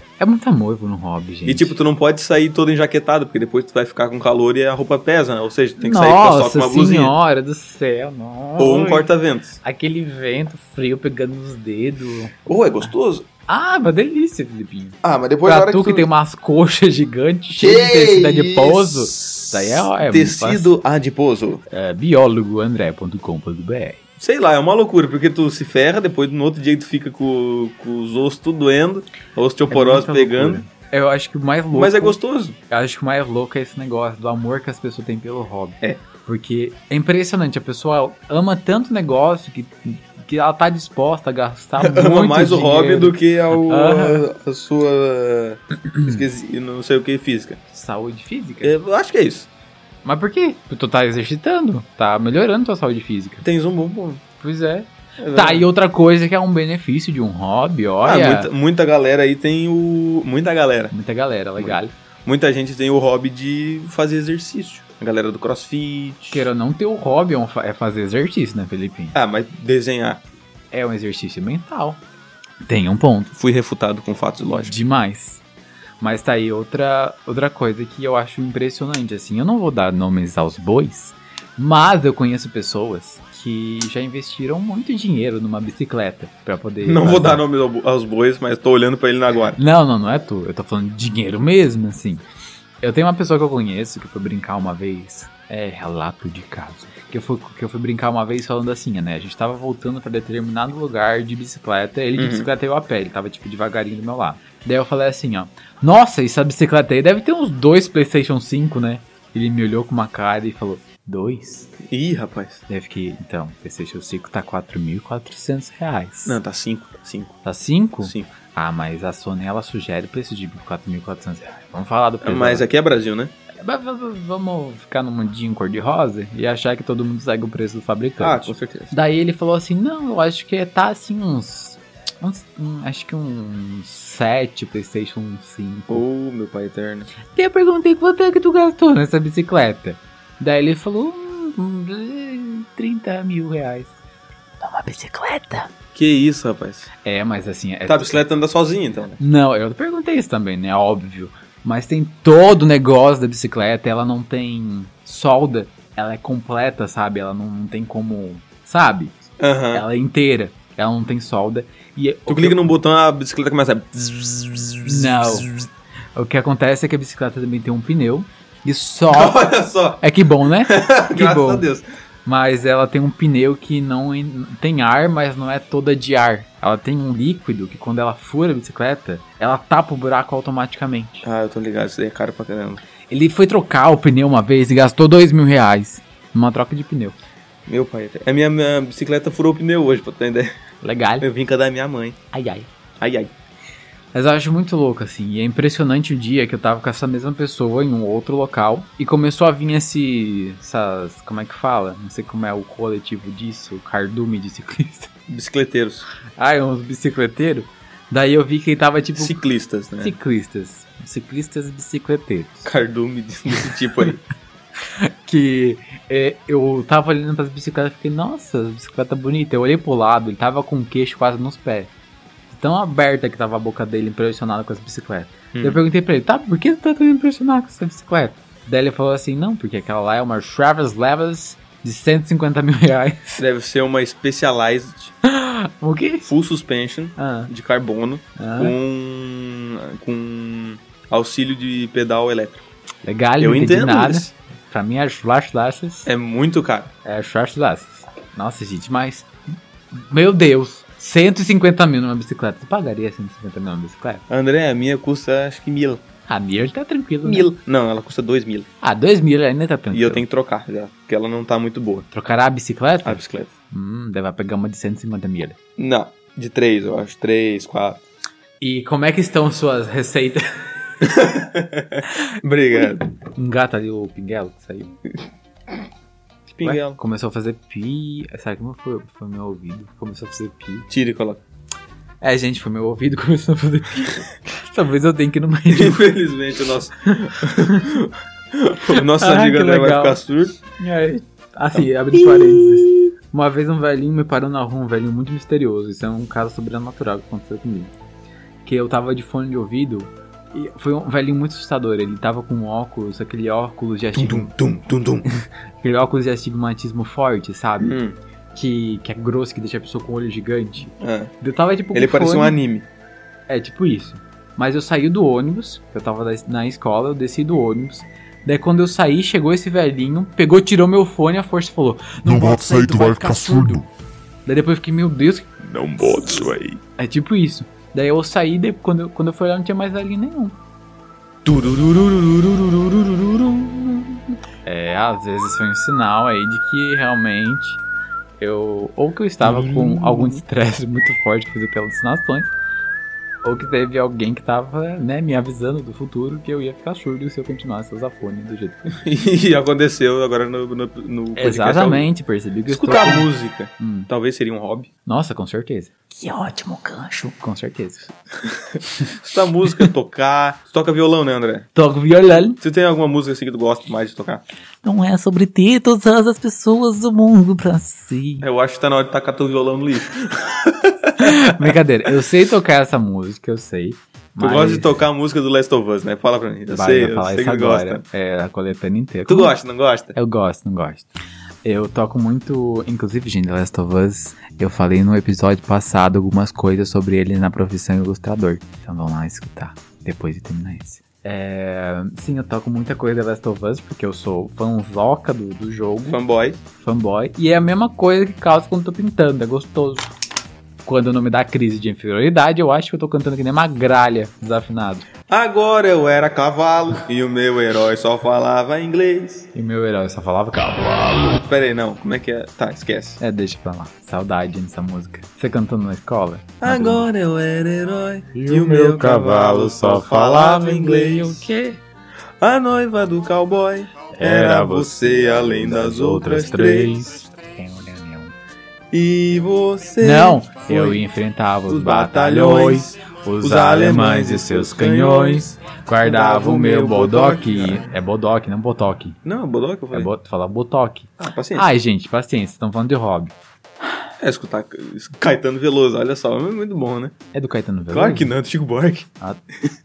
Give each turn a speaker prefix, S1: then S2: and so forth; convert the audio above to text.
S1: É muito amor por um hobby, gente.
S2: E tipo, tu não pode sair todo enjaquetado, porque depois tu vai ficar com calor e a roupa pesa, né? Ou seja, tu tem que sair com- só
S1: nossa
S2: com uma blusinha.
S1: senhora do céu, nossa.
S2: Ou um corta-ventos.
S1: Aquele vento frio pegando nos dedos.
S2: Ou é gostoso?
S1: Ah, uma delícia, Felipinho.
S2: Ah, mas depois
S1: Pra tu que, tem umas coxas gigantes cheias de tecido adiposo. Isso aí é, é
S2: Tecido adiposo.
S1: É, biólogoandré.com.br
S2: Sei lá, é uma loucura, porque tu se ferra, depois no outro dia tu fica com, com os ossos tudo doendo, a osteoporose
S1: É muita
S2: pegando.
S1: loucura. Eu acho que o mais louco.
S2: Mas é gostoso.
S1: Eu acho que o mais louco é esse negócio do amor que as pessoas têm pelo hobby.
S2: É.
S1: Porque é impressionante, a pessoa ama tanto o negócio que, que ela tá disposta a gastar muito
S2: Ama mais o
S1: dinheiro.
S2: hobby do que ao-
S1: Aham.
S2: a, a sua. Esqueci, não sei o que, física.
S1: Saúde física.
S2: Eu acho que é isso.
S1: Mas por quê? Porque Tu tá exercitando, tá melhorando tua saúde física.
S2: Tens um bom ponto.
S1: Pois é. Tá, e outra coisa que é um benefício de um hobby,
S2: Ah,
S1: olha.
S2: muita, muita galera aí tem o. Muita galera.
S1: Muita galera, legal.
S2: Muita gente tem o hobby de fazer exercício. A galera do crossfit.
S1: Queira ou não ter o hobby é um fa- é fazer exercício, né, Felipinho?
S2: Ah, mas desenhar.
S1: É um exercício mental. Tem um ponto.
S2: Fui refutado com fatos lógicos.
S1: Demais. Mas tá aí outra, outra coisa que eu acho impressionante, assim. Eu não vou dar nomes aos bois, mas eu conheço pessoas que já investiram muito dinheiro numa bicicleta pra poder.
S2: Não vou
S1: fazer.
S2: dar nome ao- aos bois, mas tô olhando pra ele agora.
S1: Não, não, não é tu. Eu tô falando de dinheiro mesmo, assim. Eu tenho uma pessoa que eu conheço que foi brincar uma vez. É, relato de caso. Que eu fui, que eu fui brincar uma vez falando assim, né? A gente tava voltando pra determinado lugar de bicicleta. Ele de
S2: Uhum.
S1: bicicleta e eu a pé. Ele tava, tipo, devagarinho do meu lado. Daí eu falei assim, ó. Nossa, essa bicicleta aí deve ter uns dois PlayStation 5, né? Ele me olhou com uma cara e falou: Dois?
S2: Ih, rapaz.
S1: Daí eu fiquei, então, PlayStation 5 tá 4.400 reais.
S2: Não, tá cinco. Cinco.
S1: Tá 5?
S2: Cinco.
S1: Ah, mas a Sony ela sugere preço de 4.400 reais. Vamos falar do preço.
S2: Mas
S1: né?
S2: aqui é Brasil, né?
S1: Mas v- v- Vamos ficar num mundinho cor-de-rosa e achar que todo mundo segue o preço do
S2: Ah,
S1: fabricante.
S2: com certeza.
S1: Daí ele falou assim: não, eu acho que tá assim uns. uns- um, acho que uns 7 PlayStation 5.
S2: Ô, meu pai eterno.
S1: Daí eu perguntei quanto é que tu gastou nessa bicicleta. Daí ele falou: hum, 30 mil reais. Numa bicicleta?
S2: Que isso, rapaz.
S1: É, mas assim. É
S2: Tá, a bicicleta anda sozinha, então, né?
S1: Não, eu perguntei isso também, né? Óbvio. Mas tem todo o negócio da bicicleta, ela não tem solda, ela é completa, sabe? Ela não, não tem como. Sabe?
S2: Aham.
S1: Ela é inteira, ela não tem solda. E é,
S2: Tu clica num botão, a bicicleta começa a...
S1: Não. O que acontece é que a bicicleta também tem um pneu. E só.
S2: Olha só.
S1: é que bom, né? que
S2: Graças
S1: bom.
S2: a Deus.
S1: Mas ela tem um pneu que não en- tem ar, mas não é toda de ar. Ela tem um líquido que quando ela fura a bicicleta, ela tapa o buraco automaticamente.
S2: Ah, eu tô ligado. Isso daí é caro pra caramba.
S1: Ele foi trocar o pneu uma vez e gastou dois mil reais numa troca de pneu.
S2: Meu pai eterno. A minha, minha bicicleta furou o pneu hoje, pra tu ter ideia.
S1: Legal.
S2: Eu vim com a da minha mãe.
S1: Ai, ai.
S2: Ai, ai.
S1: Mas eu acho muito louco, assim. E é impressionante o dia que eu tava com essa mesma pessoa em um outro local e começou a vir esse. Essas. Como é que fala? Não sei como é o coletivo disso, o cardume de ciclista.
S2: Bicicleteiros.
S1: Ai, uns bicicleteiros. Daí eu vi que ele tava tipo.
S2: Ciclistas, né?
S1: Ciclistas. Ciclistas bicicleteiros.
S2: Cardume desse tipo aí.
S1: Que é, eu tava olhando pras bicicletas e fiquei, nossa, as bicicleta é bonita. Eu olhei pro lado, ele tava com o queixo quase nos pés. Tão aberta que tava a boca dele, impressionado com as bicicletas.
S2: Hum.
S1: Eu perguntei pra ele, tá, por que tu tá tão impressionado com essa bicicleta? Daí ele falou assim, não, porque aquela lá é uma Travis Levels de 150 mil reais.
S2: Deve ser uma Specialized
S1: o que?
S2: Full Suspension
S1: Ah,
S2: de carbono
S1: ah,
S2: com, com auxílio de pedal elétrico.
S1: legal,
S2: Eu
S1: é não entendi
S2: entendo
S1: nada.
S2: isso.
S1: Pra mim, as Flash Lashes
S2: É muito caro.
S1: é Travis Levels. Nossa, gente, mas... Meu Deus, 150 mil numa bicicleta. Tu pagaria 150 mil numa bicicleta?
S2: André, a minha custa acho que mil.
S1: A Mir tá tranquilo. né?
S2: Mil. Não, ela custa dois mil.
S1: Ah, 2 mil ainda tá tranquilo.
S2: E eu tenho que trocar já, porque ela não tá muito boa,
S1: Trocará a bicicleta?
S2: a bicicleta.
S1: Hum, daí vai pegar uma de 150 mil.
S2: Não, de três, eu acho. Três, quatro.
S1: E como é que estão suas receitas?
S2: Obrigado.
S1: Engata Um ali o pinguelo que saiu. Ué,
S2: Pinguelo.
S1: começou a fazer pi. É, Sabe como foi, foi meu ouvido? Começou a fazer pi.
S2: Tira e coloca.
S1: É, gente, foi meu ouvido que começou a fazer pi. Talvez eu tenha que ir numa
S2: Infelizmente, o nosso. o nosso
S1: Ah,
S2: amigo
S1: que
S2: André vai
S1: legal.
S2: ficar surdo.
S1: É, Assim,
S2: Então,
S1: abre parênteses. Uma vez um velhinho me parou na rua, um velhinho muito misterioso. Isso é um caso sobrenatural que aconteceu comigo. Que eu tava de fone de ouvido e foi um velhinho muito assustador. Ele tava com um óculos, aquele óculos de astigma-
S2: tum, tum, tum.
S1: aquele óculos de astigmatismo forte, sabe?
S2: Hum,
S1: Que, que é grosso, que deixa a pessoa com o olho gigante.
S2: é.
S1: Eu tava tipo. com
S2: Ele parecia um
S1: fone-
S2: anime.
S1: é, tipo isso. Mas eu saí do ônibus, eu tava da- na escola, eu desci do ônibus. Daí quando eu saí, chegou esse velhinho, pegou, tirou meu fone e a força falou: Não, bota isso aí, tu vai ficar surdo. Daí depois eu fiquei, meu Deus, que-
S2: Não bota isso aí.
S1: é tipo isso. Daí eu saí, daí quando, eu, quando eu fui olhar, não tinha mais velhinho nenhum. É, às vezes foi um sinal aí de que realmente eu. Ou que eu estava com algum estresse muito forte que fazia pelas alucinações, ou que teve alguém que estava, né, me avisando do futuro que eu ia ficar surdo se eu continuasse a usar fone do jeito que
S2: E aconteceu agora no, no, no podcast.
S1: É,
S2: é
S1: Exatamente, percebi que eu estou
S2: Escutar
S1: com-
S2: música
S1: Hum.
S2: talvez seria um hobby.
S1: Nossa, com certeza. Que ótimo gancho. Com certeza.
S2: Escutar música, tocar. Tu toca violão, né, André?
S1: Toco violão.
S2: Você tem alguma música assim que tu gosta mais de tocar?
S1: Não é sobre ti, todas as pessoas do mundo pra si.
S2: Eu acho que tá na hora de tacar teu violão no lixo.
S1: Brincadeira, eu sei tocar essa música, eu sei.
S2: Tu gosta de tocar a música do Last of Us, né? Fala pra mim. Eu
S1: Vai,
S2: sei,
S1: vai
S2: eu
S1: falar
S2: sei
S1: isso
S2: que tu
S1: agora.
S2: gosta.
S1: É, a coletânea inteira.
S2: Tu
S1: Como-
S2: gosta, não gosta?
S1: Eu gosto, não gosto. Eu toco muito, inclusive, gente, The Last of Us. Eu falei no episódio passado algumas coisas sobre ele na profissão ilustrador. Então vão lá escutar, depois de terminar esse. É, sim, eu toco muita coisa The Last of Us, porque eu sou fanzoca do, do jogo,
S2: Fanboy.
S1: fanboy. E é a mesma coisa que causa quando eu tô pintando, é gostoso. Quando não me dá crise de inferioridade, eu acho que eu tô cantando que nem uma gralha desafinado.
S2: Agora eu era cavalo e o meu herói só falava inglês.
S1: E meu herói só falava cavalo.
S2: Pera aí, não. Como é que é? Tá, esquece.
S1: É, deixa pra lá. Saudade dessa música. Você cantando na escola?
S2: Agora eu era herói e o meu cavalo só falava inglês.
S1: quê?
S2: A noiva do cowboy era você além das outras três.
S1: um,
S2: E você
S1: Não,
S2: foi
S1: eu enfrentava É, os
S2: dos
S1: batalhões, os alemães e seus canhões, guardava o meu bodoque.
S2: Cara.
S1: É bodoque, não botoque.
S2: Não, bolou que eu
S1: É
S2: falei.
S1: bo falar botoque.
S2: Ah, paciência.
S1: Ai, gente, paciência, estão falando de hobby.
S2: É escutar Caetano Veloso, olha só, é muito bom, né?
S1: É do Caetano Veloso?
S2: Claro que não, do Chico Buarque.